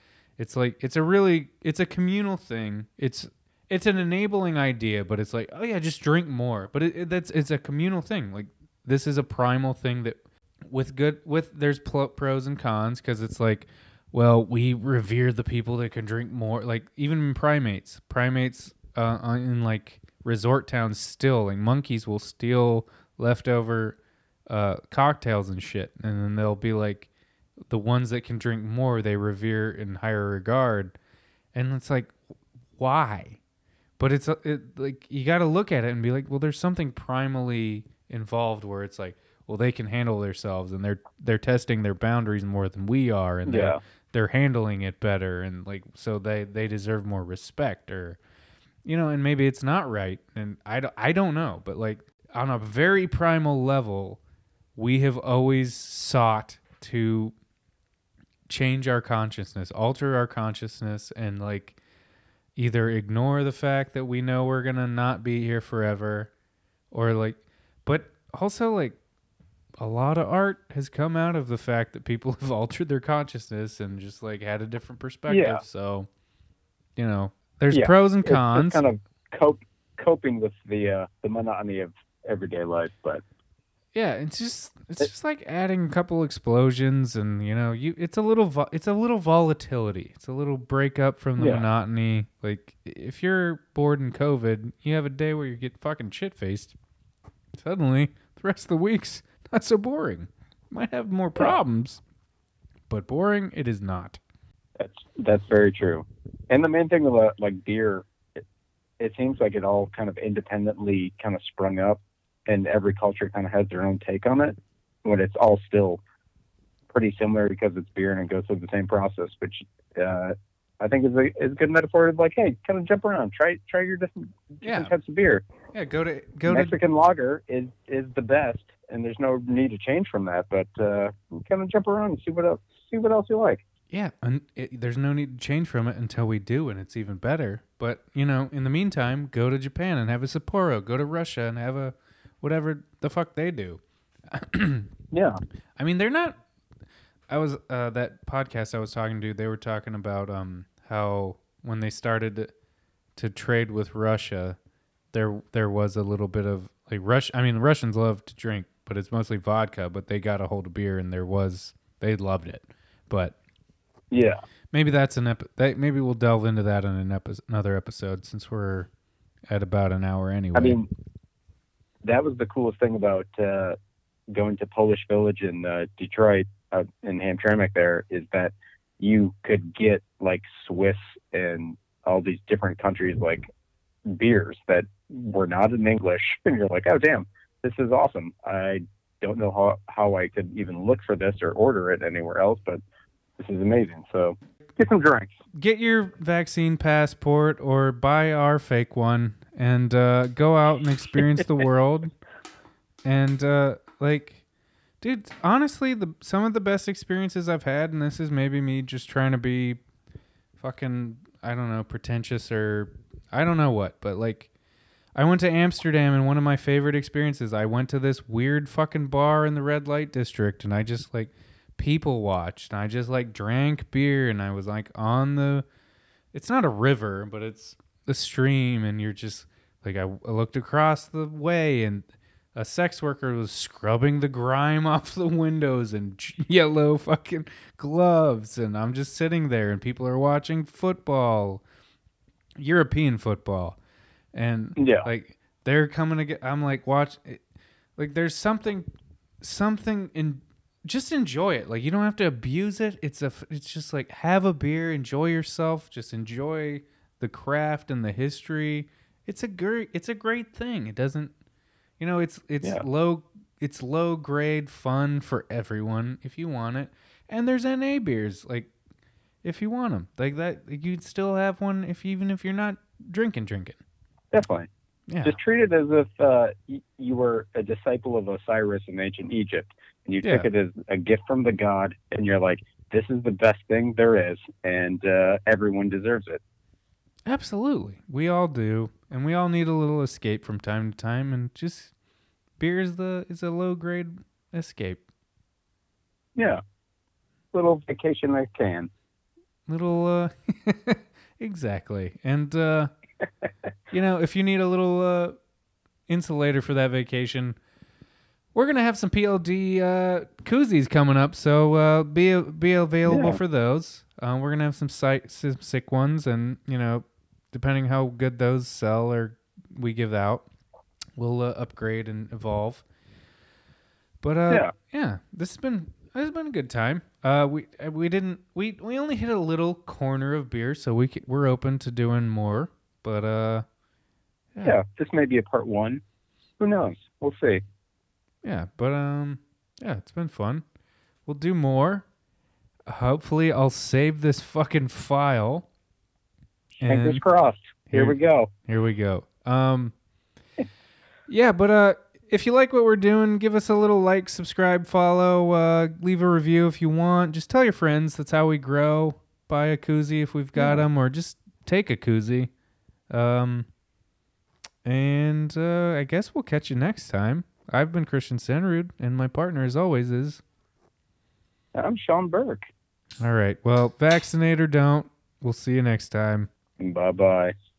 It's like it's a really it's a communal thing. It's it's an enabling idea, but it's like oh yeah, just drink more. But it, it, that's it's a communal thing. Like this is a primal thing that with good with there's pl- pros and cons because it's like well we revere the people that can drink more. Like even primates, primates uh, in like resort towns still like monkeys will steal leftover uh, cocktails and shit, and then they'll be like, the ones that can drink more, they revere in higher regard, and it's like, why? But it's uh, it, like you got to look at it and be like, well, there's something primally involved where it's like, well, they can handle themselves and they're they're testing their boundaries more than we are, and they're Yeah. they're handling it better, and like so they they deserve more respect or you know, and maybe it's not right, and I don't, I don't know, but like on a very primal level, we have always sought to change our consciousness, alter our consciousness, and like either ignore the fact that we know we're gonna not be here forever, or like, but also like a lot of art has come out of the fact that people have altered their consciousness and just like had a different perspective. Yeah. So, you know, there's Yeah. pros and cons. kind of cope, coping with the uh, the monotony of everyday life, but Yeah, it's just it's It- just like adding a couple explosions, and you know, you it's a little vo- it's a little volatility. It's a little break up from the Yeah. monotony. Like if you're bored in COVID, you have a day where you get fucking shit faced. Suddenly, the rest of the week's not so boring. Might have more problems, but boring it is not. That's that's very true. And the main thing about like beer, it, it seems like it all kind of independently kind of sprung up, and every culture kind of has their own take on it. When it's all still pretty similar because it's beer and it goes through the same process, which uh, I think is a is a good metaphor. Of like, hey, kind of jump around, try try your different, different Yeah. types of beer. Yeah, go to go to Mexican lager is is the best, and there's no need to change from that. But uh, kind of jump around and see what else see what else you like. Yeah, and it, there's no need to change from it until we do, and it's even better. But you know, in the meantime, go to Japan and have a Sapporo. Go to Russia and have a whatever the fuck they do. Yeah. I mean, they're not. I was uh, that podcast I was talking to. They were talking about um how when they started to trade with Russia, there there was a little bit of like Rush. I mean, Russians love to drink, but it's mostly vodka. But they got a hold of beer, and there was they loved it. But Yeah. maybe that's an ep- that, maybe we'll delve into that in an epi- another episode since we're at about an hour anyway. I mean, that was the coolest thing about uh, going to Polish Village in uh, Detroit, uh, in Hamtramck. There is that you could get like Swiss and all these different countries like beers that were not in English, and you're like, oh damn, this is awesome. I don't know how how I could even look for this or order it anywhere else, but this is amazing. So get some drinks. Get your vaccine passport or buy our fake one and uh, go out and experience the world. And uh, like, dude, honestly, the some of the best experiences I've had, and this is maybe me just trying to be fucking, I don't know, pretentious or I don't know what, but like, I went to Amsterdam and one of my favorite experiences. I went to this weird fucking bar in the red light district and I just like people watched and I just like drank beer and I was like on the it's not a river, but it's a stream and you're just like I, I looked across the way and a sex worker was scrubbing the grime off the windows in j- yellow fucking gloves and I'm just sitting there and people are watching football European football and Yeah. like they're coming to get i'm like watch it- like there's something something in just enjoy it. Like you don't have to abuse it. It's a it's just like have a beer enjoy yourself just enjoy the craft and the history. It's a great it's a great thing. It doesn't you know it's it's Yeah. low it's low grade fun for everyone if you want it. And there's na beers like if you want them like that you'd still have one if even if you're not drinking drinking. Definitely. Yeah Just treat it as if uh, you were a disciple of Osiris in ancient Egypt, and you took it as a gift from the god, and you're like, "This is the best thing there is, and uh, everyone deserves it." Absolutely. We all do. And we all need a little escape from time to time and just beer is the is a low grade escape. Yeah, little vacation I can. Little uh exactly. And uh you know, if you need a little uh insulator for that vacation, we're gonna have some PLD uh, koozies coming up, so uh, be be available Yeah. for those. Uh, we're gonna have some, sight, some sick ones, and you know, depending how good those sell or we give out, we'll uh, upgrade and evolve. But uh, Yeah. yeah, this has been this has been a good time. Uh, we we didn't we we only hit a little corner of beer, so we c- we're open to doing more. But uh, Yeah, this may be a part one. Who knows? We'll see. Yeah, but um, yeah, it's been fun. We'll do more. Hopefully, I'll save this fucking file. Fingers crossed. Here here- we go. here we go. Um, yeah, but uh, if you like what we're doing, give us a little like, subscribe, follow, uh, leave a review if you want. Just tell your friends. That's how we grow. Buy a koozie if we've got Yeah. them, or just take a koozie. Um, and uh, I guess we'll catch you next time. I've been Christian Senrud, and my partner, as always, is. I'm Sean Burke. All right. Well, vaccinate or don't. We'll see you next time. Bye bye.